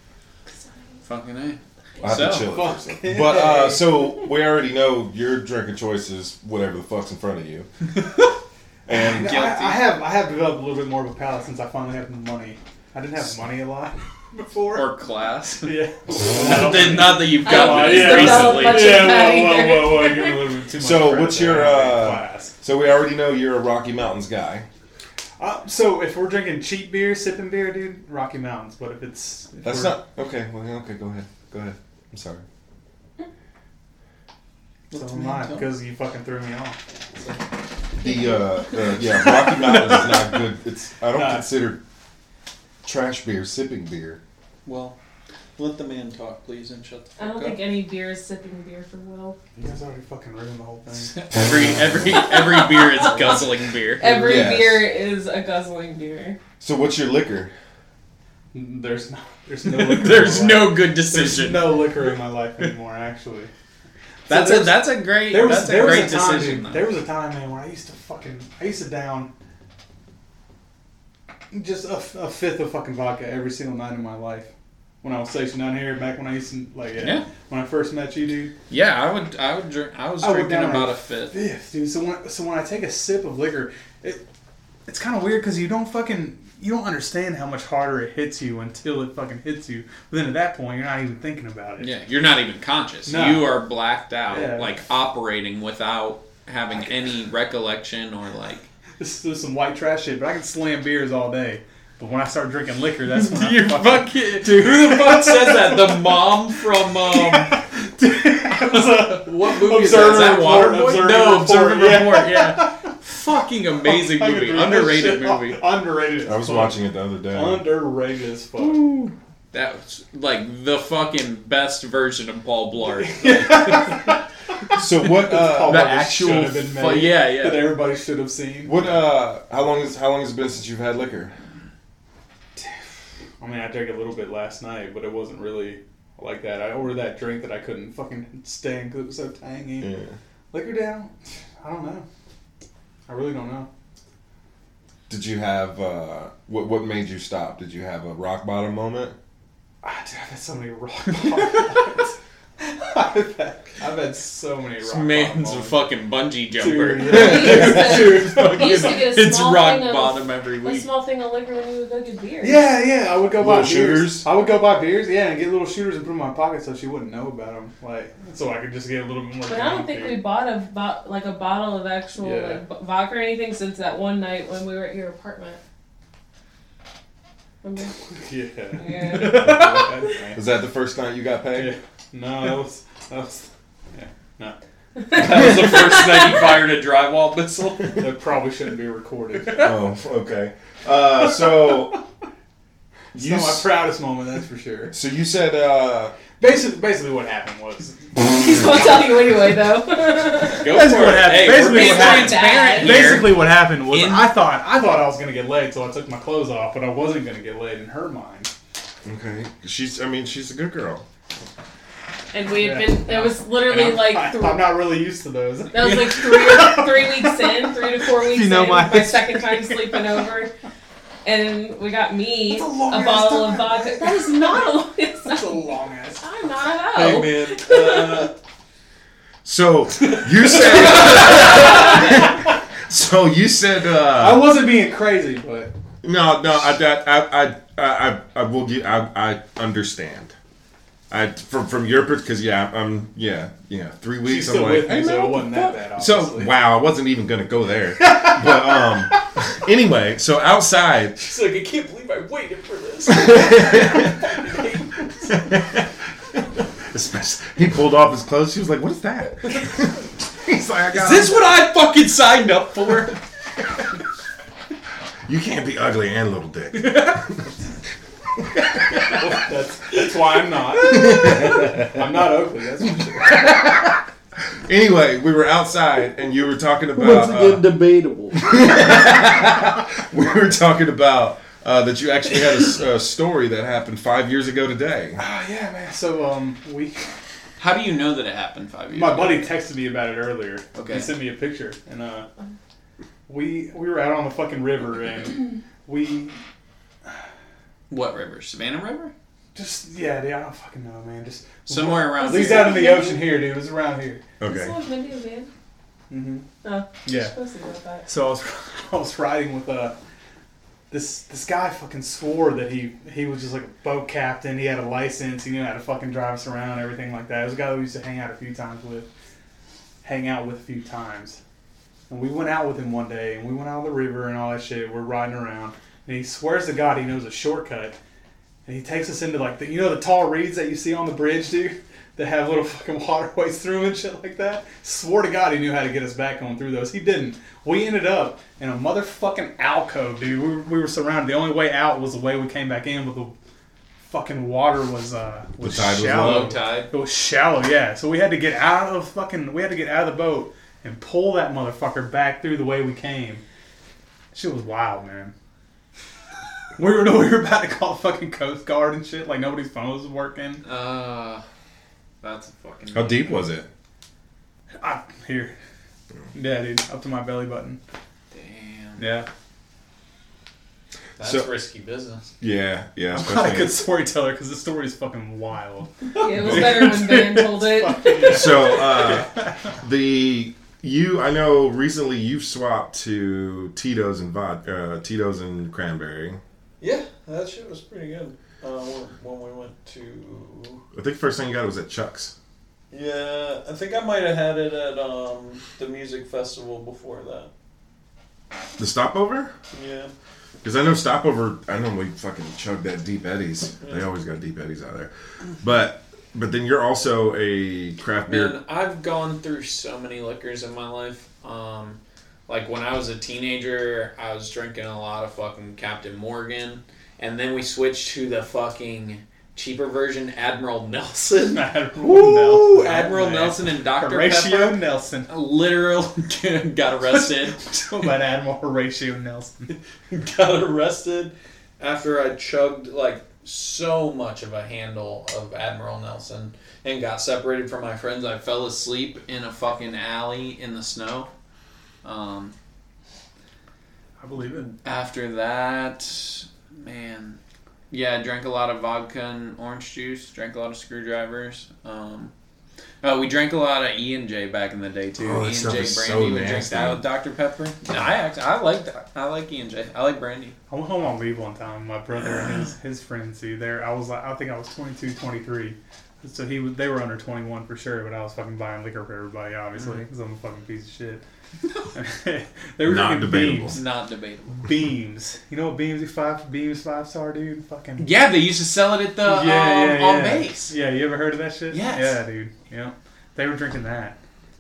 Fucking a. I have to So, chill it fuck. first. though. But uh, so we already know your drinking choice is whatever the fuck's in front of you. And No, I, I have I have developed a little bit more of a palate since I finally have money. I didn't have money a lot before. or class. yeah. not that you've got Oh, these yeah. recently. Much of that either. I give a little bit too So, credit what's there. your, I like uh, class? so we already know you're a Rocky Mountains guy. Uh, so if we're drinking cheap beer, sipping beer, dude, Rocky Mountains. But if it's if That's we're- not okay. Well, yeah, okay, go ahead. Go ahead. I'm sorry. so am I because you fucking threw me off. The uh, the yeah, Rocky Mountains is not good. It's I don't Nah. consider trash beer sipping beer. Well, let the man talk, please, and shut the fuck I don't up. think any beer is sipping beer for Will. You guys already fucking ruined the whole thing. every every every beer is guzzling beer. Every Yes. beer is a guzzling beer. So what's your liquor? There's no there's no liquor in my There's life. no good there's decision. no liquor in my life anymore. Actually, that's So a that's a great there was that's a there great was a time, decision. dude, though. there was a time, man, where I used to fucking I used to down just a, f- a fifth of fucking vodka every single night in my life. When I was stationed down here, back when I used to like yeah, Yeah. when I first met you, dude. yeah, I would I would drink. I was I would drinking down about a a fifth. Fifth, dude. So when so when I take a sip of liquor, it it's kind of weird because you don't fucking you don't understand how much harder it hits you until it fucking hits you. But then at that point, you're not even thinking about it. Yeah, you're not even conscious. No. You are blacked out, Yeah. like operating without having any recollection or like. This, this is some white trash shit, but I can slam beers all day. But when I start drinking liquor, that's when You I'm fucking dude. Who the fuck says that? The mom from um, what movie is that? Is that Observer Report, Waterboy? Observer no, Observer Report, yeah. Report. Yeah, fucking amazing I can movie. drink this Underrated shit all- movie. Underrated. as I was fuck. watching it the other day. Underrated as fuck. That was like the fucking best version of Paul Blart. So what? Paul Uh, the Blart actual should have been fu- made, yeah, yeah. That everybody should have seen. what? Uh, how long is how long has it been since you've had liquor? I mean, I drank a little bit last night, but it wasn't really like that. I ordered that drink that I couldn't fucking stand because it was so tangy. Liquor down? I don't know. I really don't know. Did you have uh, what? What made you stop? Did you have a rock bottom moment? Ah, dude, I've had so many rock bottom moments. I've, had, I've had so many rock This bottom man's a moments. fucking bungee jumper. Dude, yeah. Dude, fuck. You used to get a it's small rock thing of- bottom every A week. small thing of liquor when you would go get beer. yeah, yeah, I would go buy Little beers. shooters? I would go buy beers, yeah, and get little shooters and put them in my pocket so she wouldn't know about them. Like, so I could just get a little bit more. But I don't drunk, think dude. we bought a bo- like a bottle of actual Yeah. like b- vodka or anything since that one night when we were at your apartment. Remember? Yeah. Yeah. Is that the first night you got paid? Yeah. No, that was that was. Yeah, no, That was the first night he fired a drywall missile. that probably shouldn't be recorded. Oh, okay. Uh, so It's you not my s- proudest moment, that's for sure. so you said uh, Basically, basically what happened was He's gonna tell you anyway though. Go That's for what it. happened. Hey, Basically we're being what happened. transparent here. basically what happened was In- I thought I thought I was gonna get laid, so I took my clothes off, but I wasn't gonna get laid in her mind. okay. She's I mean she's a good girl. and we had Yeah. been. That was And literally I'm, like. I, Th- am not really used to those. that was like three or three weeks in, three to four weeks You know in, my- my, second time sleeping over, and we got me That's a, a long ass bottle time. of vodka. That is not a long. It's That's not, a long ass. I'm not a hoe. Hey man, uh, So you said so you said I uh, wasn't being crazy, but no no I that- I I I, I, I will get I, I understand. I from from your because yeah I'm yeah yeah three weeks she's still I'm like with me, "Hey, man, so it what wasn't the that fuck?" bad. So Obviously. wow, I wasn't even gonna go there. but um, anyway, so outside, she's like, I can't believe I waited for this. especially he pulled off his clothes. She was like, "What is that?" He's like, "I Is got this what I fucking signed up for? You can't be ugly and little dick. that's that's why I'm not. I'm not ugly. That's for sure. anyway, we were outside and you were talking about uh, debatable. we were talking about uh, that you actually had a s- a, story that happened five years ago today. Oh yeah, man. So um, we. How do you know that it happened five years? My ago? buddy texted me about it earlier. Okay. He sent me a picture, and uh, we we were out on the fucking river, and we What river? Savannah River? just yeah, dude, I don't fucking know, man. Just Somewhere around At least here. out in the ocean here, dude. It was around here. It's a Okay, little video, man. Mm-hmm. Oh, Yeah. supposed to go with that. So I was, I was riding with uh, this this guy fucking swore that he he was just like a boat captain. He had a license. He knew how to fucking drive us around, everything like that. It was a guy we used to hang out a few times with, hang out with a few times. And we went out with him one day, and we went out on the river and all that shit. We're riding around, and he swears to God he knows a shortcut. And he takes us into like the you know the tall reeds that you see on the bridge, dude, that have little fucking waterways through 'em and shit like that. Swore to God he knew how to get us back going through those. He didn't. We ended up in a motherfucking alcove, dude. We were, we were surrounded. The only way out was the way we came back in, but the fucking water was uh was tide was shallow. Low tide. It was shallow, yeah. So we had to get out of the fucking. We had to get out of the boat and pull that motherfucker back through the way we came. Shit was wild, man. We were we were about to call the fucking Coast Guard and shit. Like nobody's phone was working. Uh, that's a fucking. How deep was it? I, Ah, here, yeah, dude, up to my belly button. Damn. Yeah, That's So- risky business. Yeah, yeah. I'm not a good especially- storyteller because the story's fucking wild. Yeah, it was better when Van told it. so uh, the you, I know recently you've swapped to Tito's and vodka, uh, Tito's and cranberry. Yeah, that shit was pretty good. Uh, when, when we went to, I think the first thing you got was at Chuck's. yeah, I think I might have had it at um the music festival before that. The stopover. Yeah. Because I know Stopover, I know we fucking chug that deep eddies. They Yeah. always got deep eddies out there, but but then you're also a craft beer. Man, I've gone through so many liquors in my life. Um, like when I was a teenager, I was drinking a lot of fucking Captain Morgan, and then we switched to the fucking cheaper version, Admiral Nelson. Admiral Woo! Nelson. Admiral Man. Nelson and Dr. Horatio Pepper. Nelson. Literal got arrested. Talking about Admiral Horatio Nelson. got arrested after I chugged like so much of a handle of Admiral Nelson and got separated from my friends. I fell asleep in a fucking alley in the snow. Um, I believe it. after that, man, yeah, I drank a lot of vodka and orange juice. Drank a lot of screwdrivers. Um, oh, we drank a lot of E and J back in the day too. Oh, that E and J stuff brandy. is so we drink nasty. that with Dr Pepper. No, I actually I like that. I like E and J. I like brandy. I went home on leave one time. My brother and his, his friends see there. I was like, I think I was 22, 23. So he was, they were under 21 for sure, but I was fucking buying liquor for everybody, obviously, Mm-hmm. because I'm a fucking piece of shit. they were Not drinking debatable. It's Beams. not debatable. Beams. You know what Beams is five Beams five star dude? Fucking Yeah, they used to sell it at the um, on yeah. base. Yeah, you ever heard of that shit? Yes. Yeah, dude. Yeah, they were drinking that,